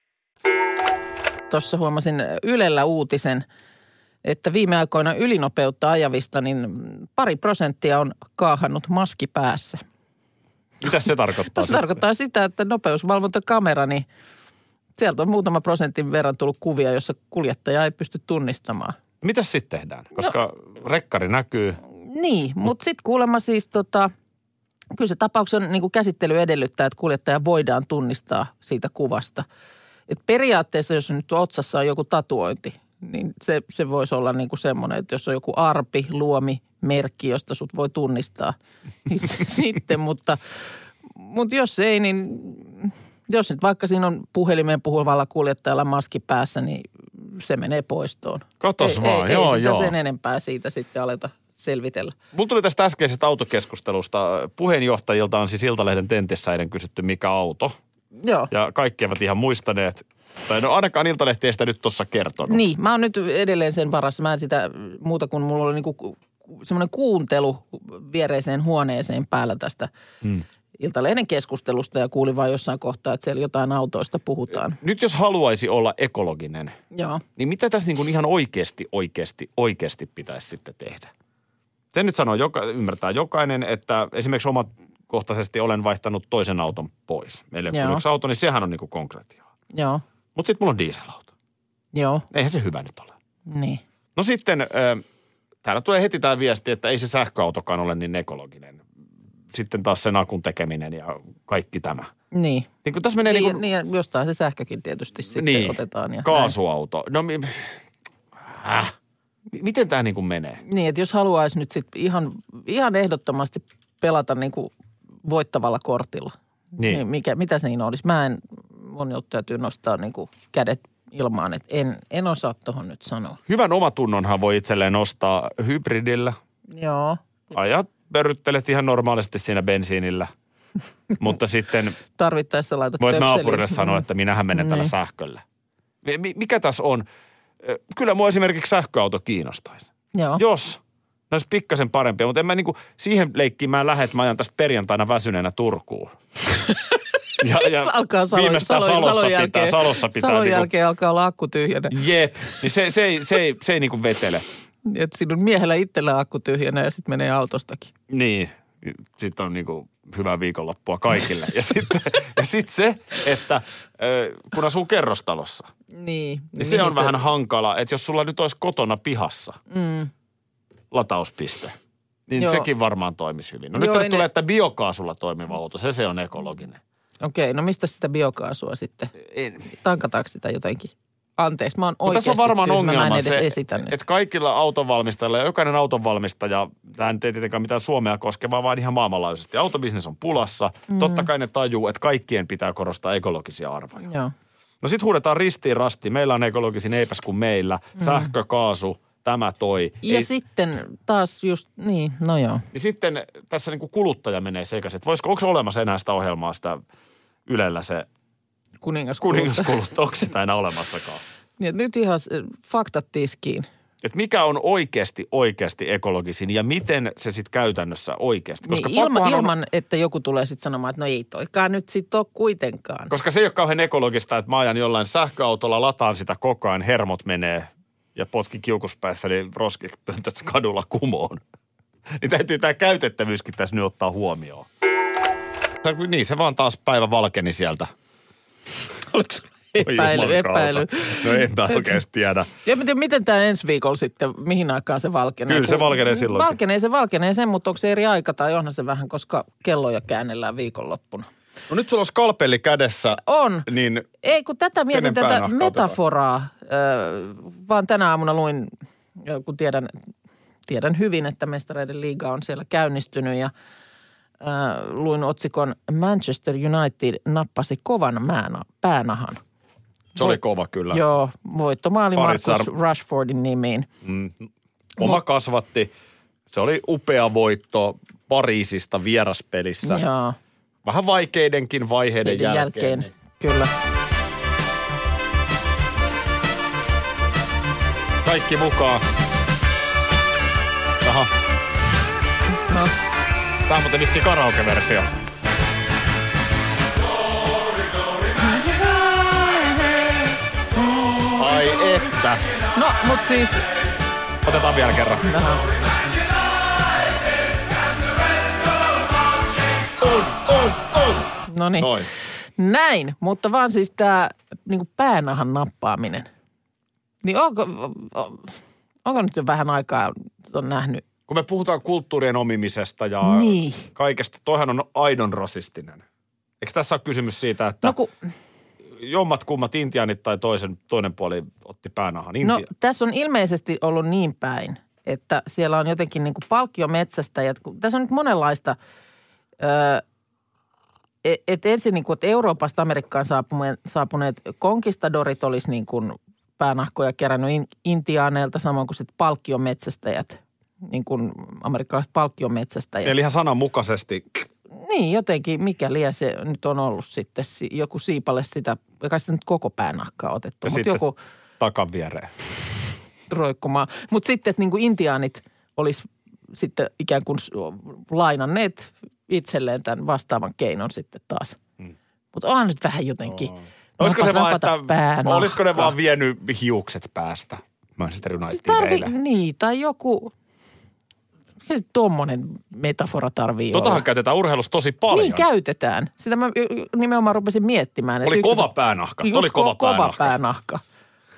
Tuossa huomasin Ylellä uutisen, että viime aikoina ylinopeutta ajavista niin pari prosenttia on kaahannut maski päässä. Mitä se tarkoittaa? No, se tarkoittaa sitä, että nopeusvalvontakamera, niin sieltä on muutama prosentin verran tullut kuvia, jossa kuljettaja ei pysty tunnistamaan. Mitäs sitten tehdään? Koska No- rekkari näkyy. Niin, mutta sitten kuulemma siis tota, kyllä se tapauksen niin kuin käsittely edellyttää, että kuljettaja voidaan tunnistaa siitä kuvasta. Et periaatteessa, jos nyt otsassa on joku tatuointi, niin se, se voisi olla niin kuin semmoinen, että jos on joku arpi, luomi, merkki, josta sut voi tunnistaa, niin se sitten, mutta, mutta jos ei, niin jos nyt vaikka siinä on puhelimeen puhuvalla kuljettajalla maski päässä, niin se menee poistoon. Katos ei, vaan, ei, joo, ei sitä joo. sen enempää siitä sitten aleta selvitellä. Mulla tuli tästä äskeisestä autokeskustelusta. Puheenjohtajilta on siis Iltalehden tentissä eilen kysytty, mikä auto. Joo. Ja kaikki eivät ihan muistaneet. Tai no ainakaan Iltalehti ei sitä nyt tuossa kertonut. Niin, mä oon nyt edelleen sen varassa. Mä en sitä muuta kuin mulla oli niinku ku- ku- semmoinen kuuntelu viereiseen huoneeseen päällä tästä hmm. Iltalehden keskustelusta ja kuulin vain jossain kohtaa, että siellä jotain autoista puhutaan. Nyt jos haluaisi olla ekologinen, Joo. niin mitä tässä niin kuin ihan oikeasti, oikeasti, oikeasti pitäisi sitten tehdä? Sen nyt sanoo, joka, ymmärtää jokainen, että esimerkiksi omakohtaisesti olen vaihtanut toisen auton pois. Meillä Joo. on yksi auto, niin sehän on niin kuin konkretiaa. Joo. Mutta sitten mulla on dieselauto. Joo. Eihän se hyvä nyt ole. Niin. No sitten, ö, täällä tulee heti tämä viesti, että ei se sähköautokaan ole niin ekologinen. Sitten taas sen akun tekeminen ja kaikki tämä. Niin. Niin kun tässä menee Niin, niin, niin, kuin, ja- niin, ja jostain se sähkökin tietysti sitten Niin, otetaan. Ja kaasuauto. No, mi- äh. M- Miten tämä niin kuin menee? näin. Niin, että jos haluaisi nyt sitten ihan, ihan ehdottomasti pelata niin kuin voittavalla kortilla, Niin. niin mikä, mitä siinä olisi? Mä en, mun juttu täytyy nostaa niin kuin kädet ilmaan, että en, en osaa tuohon nyt sanoa. Hyvän omatunnonhan voi itselleen ostaa hybridillä. Joo. Ajat pörryttelet ihan normaalisti siinä bensiinillä. Mutta sitten Tarvittaessa laitat voit töpselin. naapurille sanoa, että minähän menen tällä Niin. sähköllä. Mi- mi- Mikä tässä on? Ö, Kyllä mua esimerkiksi sähköauto kiinnostaisi. Joo. Jos. Ne olisi pikkasen parempia, mutta en mä niinku siihen leikkiin mä lähet, mä ajan tästä perjantaina väsyneenä Turkuun. ja, ja Alkaa salo, viimeistään salo, salossa, salon pitää, jälkeen, salossa pitää. salon niinku, jälkeen alkaa olla akku tyhjänä. Jep, niin se, se, ei, se, ei, se ei niinku vetele. Että sinun miehellä itsellä on akku tyhjänä ja sitten menee autostakin. Niin, sitten on niinku hyvää viikonloppua kaikille. ja sitten ja sit se, että ö, kun asuu kerrostalossa, Niin. niin se on vähän hankala, että jos sulla nyt olisi kotona pihassa Mm. latauspiste, niin Joo. Joo. sekin varmaan toimisi hyvin. No Joo, Joo, nyt ne... ei tulee, ne- että biokaasulla toimiva auto, se se on ekologinen. Okei, no mistä sitä biokaasua sitten? En. Tankataanko sitä jotenkin? Anteeksi, mä oon Mutta oikeasti tässä on varmaan tyhmä, ongelma mä en edes se, esitä nyt. että kaikilla autonvalmistajilla ja jokainen autonvalmistaja, tämä nyt ei tietenkään mitään Suomea koske, vaan, vaan ihan maailmanlaajuisesti. Autobisnes on pulassa. Mm. Totta kai ne tajuu, että kaikkien pitää korostaa ekologisia arvoja. Joo. No sit huudetaan ristiin rasti. Meillä on ekologisin eipäs kuin meillä. Sähkö, kaasu, tämä toi. Mm. Ja Ei- sitten taas just, niin, no joo. niin sitten tässä niin kuin kuluttaja menee sekaisin. että Voisiko, onko olemassa enää sitä ohjelmaa sitä Ylellä se Kuningas, kuningas. kuningaskulutta? Onko sitä enää olemassakaan? Niin, et nyt ihan eh, faktat tiskiin. Niin Et mikä on oikeasti, oikeasti ekologisin ja miten se sitten käytännössä oikeasti? Niin, pakkohan ilman, on- ilman, että joku tulee sitten sanomaan, että no ei toikaan nyt sitten ole kuitenkaan. Koska se ei ole kauhean ekologista, että mä ajan jollain sähköautolla, lataan sitä koko ajan, hermot menee ja potki kiukuspäässä, niin roskipöntöt kadulla kumoon. Niin täytyy tämä käytettävyyskin tässä nyt ottaa huomioon. Tai Niin, se vaan taas päivä valkeni sieltä. Oliko sulla Oi epäily, jumankauta. epäily? No en mä oikeasti tiedä. Ja miten, miten tämä ensi viikolla sitten, mihin aikaan se valkenee? Kyllä se Kun- valkenee silloinkin. Valkenee se valkenee sen, mutta onko se eri aika tai onhan se vähän, koska kelloja käännellään viikonloppuna. No nyt sulla on skalpelli kädessä, On. niin Ei, kun tätä mietin Kenen tätä päänahka otetaan? metaforaa, ö, vaan tänä aamuna luin, ö, kun tiedän, tiedän hyvin, että mestareiden liiga on siellä käynnistynyt ja ö, luin otsikon Manchester United nappasi kovan määnä, päänahan. se oli kova kyllä. Joo, voittomaali Paris Markus Saar- Rashfordin nimiin. Oma kasvatti. Se oli upea voitto Pariisista vieraspelissä. Joo, Vähän vaikeidenkin vaiheiden niiden jälkeen. jälkeen, niin- kyllä. Kaikki mukaan. Aha, No, tää on muuten vissiin karaoke-versio. Ai että. no mutta siis, Otetaan vielä kerran. aha, no niin. Noin. Näin, mutta vaan siis tämä niin päänahan nappaaminen. Niin onko, on- onko nyt jo vähän aikaa, että on nähnyt? Kun me puhutaan kulttuurien omimisesta ja Niin. kaikesta, toihan on aidon rasistinen. Eikö tässä ole kysymys siitä, että No, no, kun... kun, jommat kummat intiaanit tai toisen, toinen puoli otti päänahan? Intia. no tässä on ilmeisesti ollut niin päin, että siellä on jotenkin niin kuin palkkiometsästäjät. kun- Tässä on nyt monenlaista, öö, et, et ensin niin kuin, että Euroopasta Amerikkaan saapuneet, saapuneet konkistadorit olisi niin kuin päänahkoja kerännyt in, intiaaneilta, samoin kuin sitten palkkiometsästäjät, niin kuin amerikkalaiset palkkiometsästäjät. Eli ihan sananmukaisesti Niin, jotenkin mikäli se nyt on ollut sitten si- joku siipale sitä, eikä sitä nyt koko päänahkaa otettu, ja mutta sitten joku takan viereen. roikkumaa. Mutta sitten, että niin kuin intiaanit olisi niinku sitten ikään kuin s- lainanneet itselleen tämän vastaavan keinon sitten taas. Mutta onhan nyt vähän jotenkin. Hmm. No. Olisiko se napata- vaan, että napata pään olisiko ne nahkaan. vaan vienyt hiukset päästä Manchester Unitedin Tarvi, eilen? niin, tai joku, mikä tuommoinen metafora tarvii olla. Totahan käytetään urheilussa tosi paljon. Niin käytetään. Sitä mä y- y- nimenomaan rupesin miettimään. että Oli yksi- kova päänahka. Just Oli ko- kova, kova päänahka. päänahka.